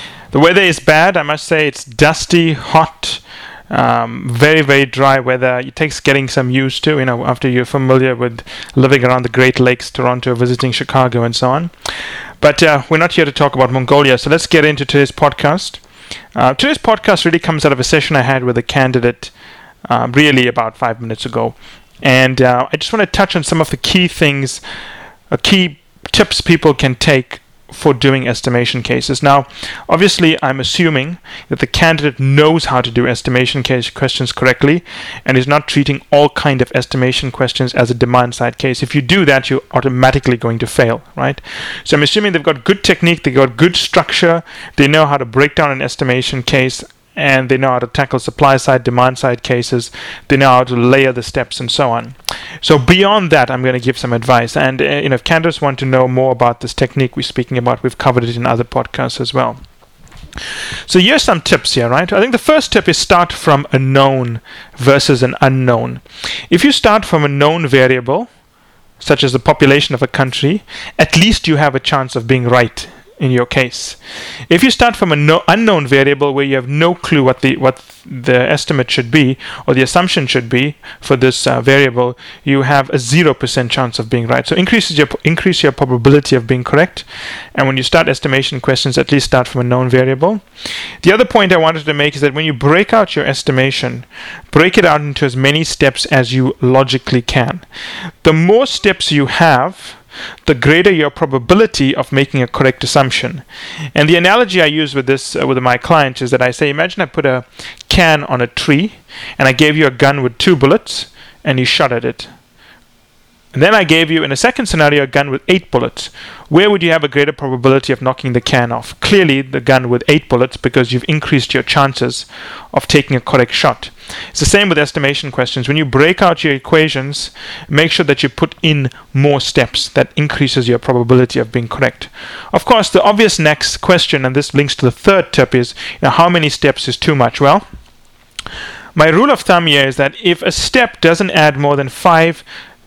The weather is bad, I must say. It's dusty, hot, um, very very dry weather. It takes getting some used to, you know, after you're familiar with living around the Great Lakes, Toronto, visiting Chicago, and so on. But uh, we're not here to talk about Mongolia, so let's get into today's podcast. Uh, today's podcast really comes out of a session I had with a candidate, uh, really about five minutes ago, and uh, I just want to touch on some of the key things key tips people can take for doing estimation cases. Now, obviously, I'm assuming that the candidate knows how to do estimation case questions correctly and is not treating all kind of estimation questions as a demand side case. If you do that, you're automatically going to fail, right? So I'm assuming they've got good technique, they've got good structure, they know how to break down an estimation case and they know how to tackle supply side, demand side cases. They know how to layer the steps and so on. So beyond that, I'm going to give some advice. And uh, you know, if candidates want to know more about this technique we're speaking about, we've covered it in other podcasts as well. So here's some tips here, right? I think the first tip is start from a known versus an unknown. If you start from a known variable, such as the population of a country, at least you have a chance of being right in your case. If you start from an no, unknown variable where you have no clue what the what the estimate should be or the assumption should be for this uh, variable, you have a zero percent chance of being right. So increases your increase your probability of being correct. And when you start estimation questions, at least start from a known variable. The other point I wanted to make is that when you break out your estimation, break it out into as many steps as you logically can. The more steps you have, the greater your probability of making a correct assumption. And the analogy I use with this uh, with my clients is that I say, imagine I put a can on a tree and I gave you a gun with two bullets and you shot at it. And then I gave you, in a second scenario, a gun with eight bullets. Where would you have a greater probability of knocking the can off? Clearly, the gun with eight bullets because you've increased your chances of taking a correct shot. It's the same with estimation questions. When you break out your equations, make sure that you put in more steps that increases your probability of being correct. Of course, the obvious next question, and this links to the third tip, is you know, how many steps is too much? Well, my rule of thumb here is that if a step doesn't add more than five